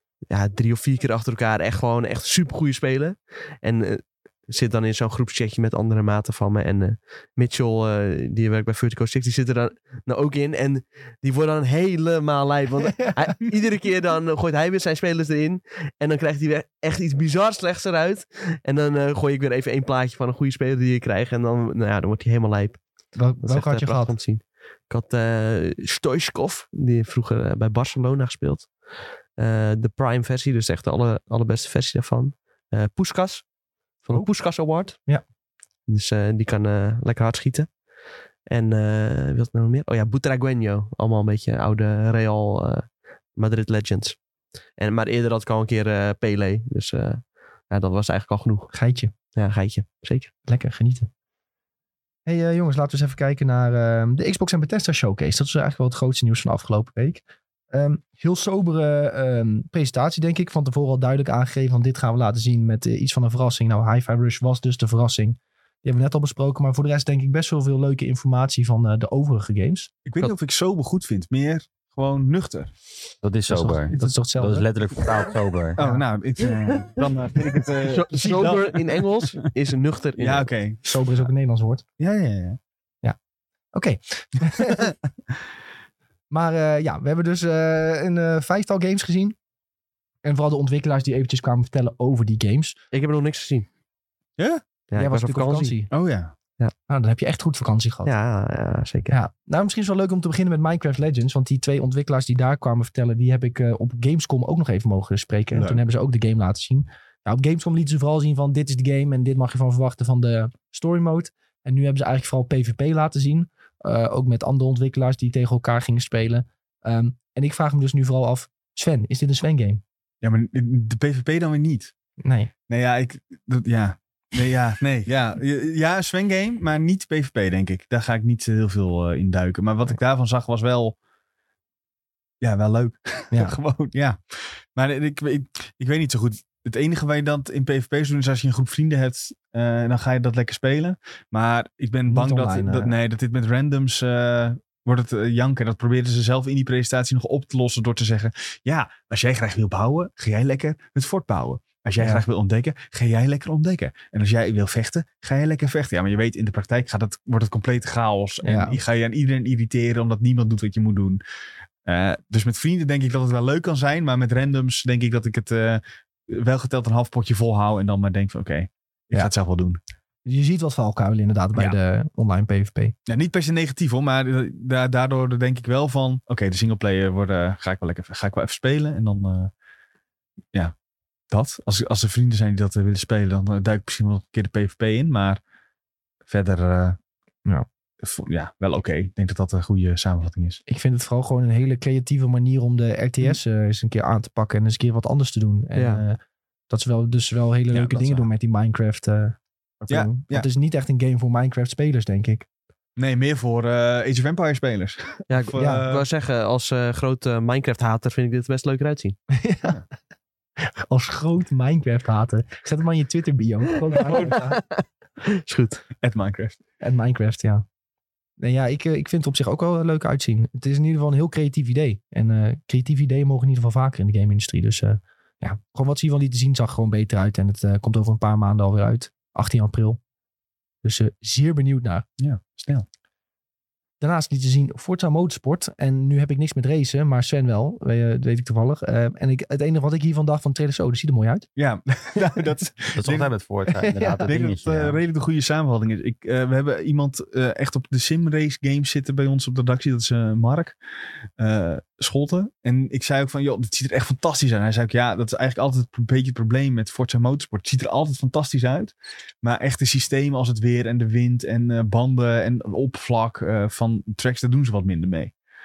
ja, drie of vier keer achter elkaar echt gewoon echt supergoeie spelen. En eh, zit dan in zo'n groepschatje met andere maten van me. En eh, Mitchell, eh, die werkt bij Vertigo Six, die zit er dan nou ook in. En die wordt dan helemaal lijp. Want hij- iedere keer dan eh, gooit hij weer zijn spelers erin. En dan krijgt hij weer echt iets bizar slechts eruit. En dan eh, gooi ik weer even één plaatje van een goede speler die je krijgt. En dan, nou ja, dan wordt hij helemaal lijp. Wel- Dat is welke echt, had eh, je prachtig gehad? om te zien. Ik had eh Stoichkov, die heeft vroeger eh, bij Barcelona gespeeld. Eh, de prime versie, dus echt de alle, allerbeste versie daarvan. Eh Puskas, van de Puskas Award. Oh. Ja. Dus eh, die kan eh, lekker hard schieten. En eh wie had ik nou nog meer? Oh ja, Butragueño. Allemaal een beetje oude Real eh, Madrid legends. En, maar eerder had ik al een keer eh Pele. Dus eh, ja, dat was eigenlijk al genoeg. Geitje. Ja, geitje. Zeker. Lekker genieten. hey, eh, jongens, laten we eens even kijken naar ehm, de Xbox en Bethesda Showcase. Dat is eigenlijk wel het grootste nieuws van de afgelopen week. Ehm, heel sobere ehm, presentatie, denk ik. Van tevoren al duidelijk aangegeven, want dit gaan we laten zien met eh, iets van een verrassing. Nou, Hi-Fi Rush was dus de verrassing. Die hebben we net al besproken. Maar voor de rest denk ik best wel veel leuke informatie van eh, de overige games. Ik weet niet of ik sober goed vind. Meer gewoon nuchter. Dat is sober. Dat is toch hetzelfde? Dat is letterlijk vertaald sober. Oh, nou, ik, eh, dan eh, vind ik het... eh, Zo- sober in Engels is een nuchter in ja, Engels. oké. Sober is ook een Nederlands woord. Ja, ja, ja. Oké. maar eh, ja, we hebben dus eh, een eh, vijftal games gezien. En vooral de ontwikkelaars die eventjes kwamen vertellen over die games. Ik heb er nog niks gezien. Ja? Ja, ik Jij was op natuurlijk op vakantie. Oh ja. Nou, dan heb je echt goed vakantie gehad. Ja, ja, zeker. Ja. Nou, misschien is het wel leuk om te beginnen met Minecraft Legends. Want die twee ontwikkelaars die daar kwamen vertellen, die heb ik eh, op Gamescom ook nog even mogen spreken. En Leuk. toen hebben ze ook de game laten zien. Nou, op Gamescom lieten ze vooral zien van dit is de game en dit mag je van verwachten van de story mode. En nu hebben ze eigenlijk vooral PvP laten zien. Eh, ook met andere ontwikkelaars die tegen elkaar gingen spelen. Ehm, en ik vraag me dus nu vooral af, Sven, is dit een Sven game? Ja, maar de PvP dan weer niet. Nee. Nee, ja, ik... dat- ja. Nee, ja, nee, ja. Ja, Sven game, maar niet PvP, denk ik. Daar ga ik niet eh, heel veel eh, in duiken. Maar wat ik daarvan zag was wel... Ja, wel leuk. Ja. Gewoon, ja. Maar ik, ik, ik weet niet zo goed. Het enige waar je dan in PvP's doen is als je een groep vrienden hebt, eh, dan ga je dat lekker spelen. Maar ik ben Niet bang online, dat, dat, eh. nee, dat dit met randoms eh, wordt het eh, janken. Dat probeerden ze zelf in die presentatie nog op te lossen door te zeggen: Ja, als jij graag wil bouwen, ga jij lekker het fort bouwen. Als jij Ja. graag wil ontdekken, ga jij lekker ontdekken. En als jij wil vechten, ga jij lekker vechten. Ja, maar je weet, in de praktijk gaat het, wordt het complete chaos. En Ja. ga je aan iedereen irriteren omdat niemand doet wat je moet doen. Eh, dus met vrienden denk ik dat het wel leuk kan zijn. Maar met randoms denk ik dat ik het eh, wel geteld een half potje volhoud. En dan maar denk van oké, ik ga het zelf wel doen. Je ziet wat valkuilen inderdaad bij Ja. de online PvP. Ja, niet per se negatief hoor. Maar eh, da- daardoor denk ik wel van oké, de singleplayer worden, ga, ik wel lekker, ga ik wel even spelen. En dan eh, ja, dat. Als, als er vrienden zijn die dat eh, willen spelen. Dan eh, duik ik misschien wel een keer de PvP in. Maar verder eh, Ja. vo- ja, wel oké. Ik denk dat dat een goede samenvatting is. ik vind het vooral gewoon een hele creatieve manier om de RTS Mm. eh, eens een keer aan te pakken en eens een keer wat anders te doen. En, Ja. eh, dat ze wel, dus wel hele Ja, leuke dat dingen wel. doen met die Minecraft. eh, vertoning. Want ja. Het is niet echt een game voor Minecraft spelers, denk ik. Nee, meer voor eh, Age of Empire spelers. Ja, ik, Voor, ja, eh, ik wou zeggen, als eh, grote Minecraft-hater vind ik dit best leuk eruit zien. Als groot Minecraft hater. Zet hem maar in je Twitter bio. Groot Minecraft hater. Is goed. At Minecraft. en Minecraft, ja. Nee, ja, ik, eh, ik vind het op zich ook wel leuk uitzien. Het is in ieder geval een heel creatief idee. En eh creatieve ideeën mogen in ieder geval vaker in de game-industrie. Dus eh, ja, gewoon wat ze hiervan lieten zien zag gewoon beter uit. En het eh, komt over een paar maanden alweer uit. 18 april. Dus eh, zeer benieuwd naar. Ja, snel. Daarnaast lieten ze zien Forza Motorsport. En nu heb ik niks met racen, maar Sven wel. eh, Dat weet ik toevallig. Eh, en ik, het enige wat ik hiervan dacht van trailers, oh, dat ziet er mooi uit. Ja, nou, dat is Dat is altijd met Forza Ja, inderdaad. ik dat denk dat het dingetje, eh, ja. redelijk de goede samenvatting is. Ik, eh, we hebben iemand eh, echt op de simrace games zitten bij ons op de redactie. Dat is eh, Mark eh Scholten. En ik zei ook van, joh, dit ziet er echt fantastisch uit. Hij zei ook, ja, dat is eigenlijk altijd een beetje het probleem met Forza Motorsport. Het ziet er altijd fantastisch uit. Maar echt de systemen als het weer en de wind en eh, banden en oppervlak eh, van tracks, daar doen ze wat minder mee.